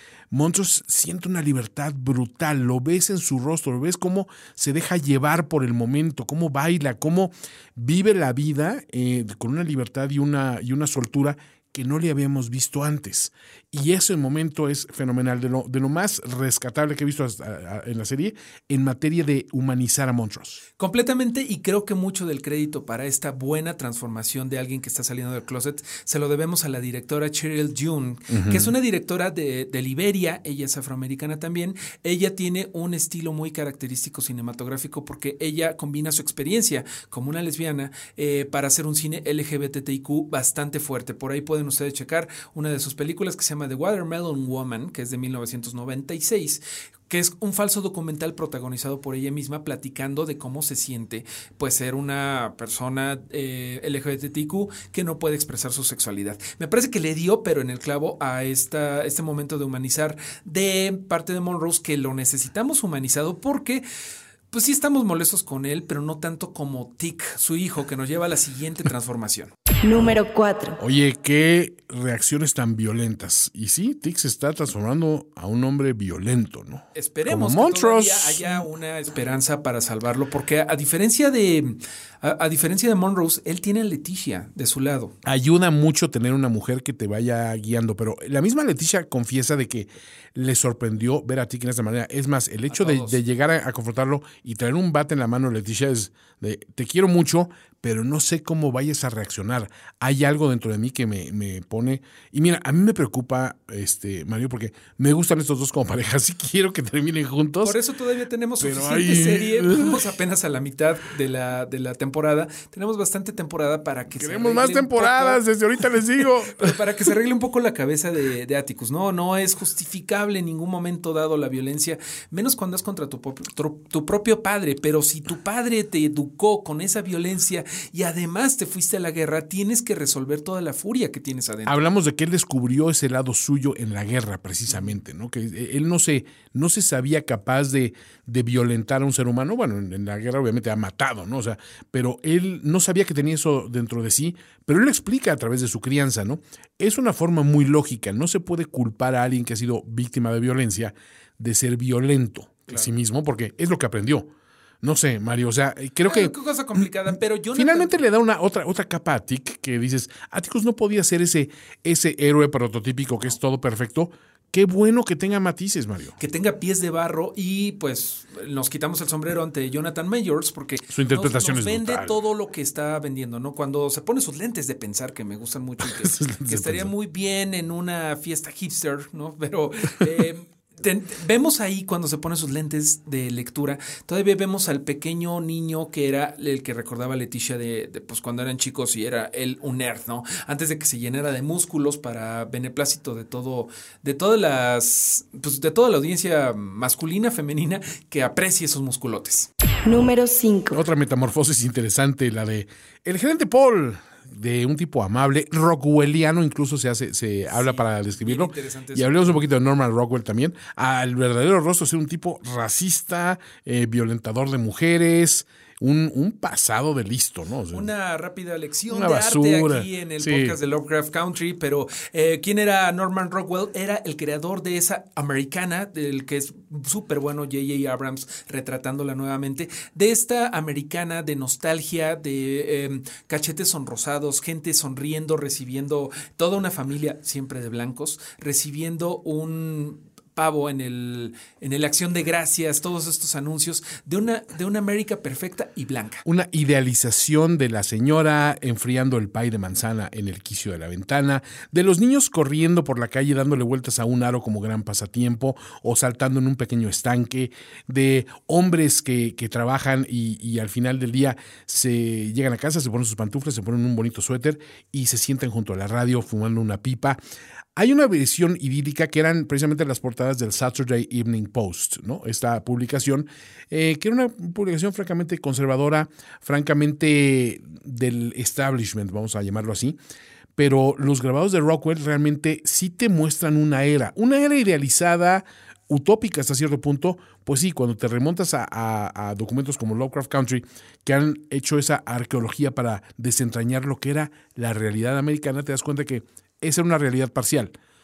Montrose siente una libertad brutal, lo ves en su rostro, lo ves cómo se deja llevar por el momento, cómo baila, cómo vive la vida eh, con una libertad y una, y una soltura que no le habíamos visto antes. Y ese momento es fenomenal, de lo, de lo más rescatable que he visto hasta- a- en la serie en materia de humanizar a Montrose. Completamente, y creo que mucho del crédito para esta buena transformación de alguien que está saliendo del closet se lo debemos a la directora Cheryl June, que es una directora de, de Liberia, ella es afroamericana también. Ella tiene un estilo muy característico cinematográfico porque ella combina su experiencia como una lesbiana eh, para hacer un cine LGBTIQ bastante fuerte. Por ahí pueden ustedes checar una de sus películas que se llama The Watermelon Woman, que es de 1996 que es un falso documental protagonizado por ella misma platicando de cómo se siente pues ser una persona eh, LGBTQ que no puede expresar su sexualidad. Me parece que le dio pero en el clavo a esta, este momento de humanizar de parte de Monrose que lo necesitamos humanizado porque pues sí estamos molestos con él, pero no tanto como Tick, su hijo, que nos lleva a la siguiente transformación. Número 4. Oye, qué reacciones tan violentas. Y sí, Tix está transformando a un hombre violento, ¿no? Esperemos Como que todavía haya una esperanza para salvarlo, porque a diferencia de a, a diferencia de Monrose, él tiene a Leticia de su lado. Ayuda mucho tener una mujer que te vaya guiando, pero la misma Leticia confiesa de que le sorprendió ver a Tix en esta manera. Es más, el hecho de, llegar a, a confrontarlo y traer un bate en la mano, Leticia, es de te quiero mucho, pero no sé cómo vayas a reaccionar. Hay algo dentro de mí que me, me pone. Y mira, a mí me preocupa, este, Mario, porque me gustan estos dos como pareja, sí quiero que terminen juntos. Por eso todavía tenemos Pero suficiente hay- serie. Vamos apenas a la mitad de la, de la temporada. Tenemos bastante temporada para que se Queremos más arregle un temporadas, desde ahorita les digo. Pero para que se arregle un poco la cabeza de, de Atticus. No, no es justificable en ningún momento dado la violencia, menos cuando es contra tu, tu, tu propio padre. Pero si tu padre te educó con esa violencia y además te fuiste a la guerra, tienes que resolver toda la furia que tienes adentro. Hablamos de que él descubrió ese lado suyo en la guerra, precisamente, ¿no? Que él no se, no se sabía capaz de, de violentar a un ser humano. Bueno, en, en la guerra obviamente ha matado, ¿no? O sea, pero él no sabía que tenía eso dentro de sí, pero él lo explica a través de su crianza, ¿no? Es una forma muy lógica. No se puede culpar a alguien que ha sido víctima de violencia de ser violento en sí mismo, porque es lo que aprendió. No sé, Mario, o sea, creo que... Ah, qué cosa complicada, pero yo Finalmente le da una otra, otra capa a Tic que dices, Atticus no podía ser ese, ese héroe prototípico que es todo perfecto. Qué bueno que tenga matices, Mario. que tenga pies de barro y pues nos quitamos el sombrero ante Jonathan Mayors porque Su interpretación nos, nos vende brutal. todo lo que está vendiendo, ¿no? Cuando se pone sus lentes de pensar que me gustan mucho y que, que estaría muy bien en una fiesta hipster, ¿no? Pero eh, ten- vemos ahí cuando se pone sus lentes de lectura, todavía vemos al pequeño niño que era el que recordaba a Leticia de, de, pues cuando eran chicos y era él un nerd, ¿no? Antes de que se llenara de músculos para beneplácito de todo, de todas las, pues de toda la audiencia masculina, femenina que aprecie esos musculotes. Número 5. Otra metamorfosis interesante, la de el gerente Paul, de un tipo amable, rockwelliano, incluso se hace, se habla para describirlo. Y hablemos un poquito de Norman Rockwell también. Al verdadero rostro ser un tipo racista, eh, violentador de mujeres, un, un pasado de listo, ¿no? O sea, Una rápida lección Una de basura. arte aquí en el Sí. podcast de Lovecraft Country, pero eh, ¿quién era Norman Rockwell? Era el creador de esa americana, del que es súper bueno J.J. Abrams retratándola nuevamente, de esta americana de nostalgia, de eh, cachetes sonrosados, gente sonriendo, recibiendo toda una familia siempre de blancos, recibiendo un pavo en el en el acción de gracias, todos estos anuncios de una de una América perfecta y blanca. una idealización de la señora enfriando el pay de manzana en el quicio de la ventana, de los niños corriendo por la calle dándole vueltas a un aro como gran pasatiempo o saltando en un pequeño estanque, de hombres que, que trabajan y, al final del día se llegan a casa, se ponen sus pantuflas, se ponen un bonito suéter y se sientan junto a la radio fumando una pipa. Hay una versión idílica que eran precisamente las portadas del Saturday Evening Post. Esta publicación, eh, que era una publicación francamente conservadora, francamente del establishment, vamos a llamarlo así. Pero los grabados de Rockwell realmente sí te muestran una era, una era idealizada, utópica hasta cierto punto, pues sí, cuando te remontas a- a documentos como Lovecraft Country, que han hecho esa arqueología para desentrañar lo que era la realidad americana, te das cuenta que esa era una realidad parcial.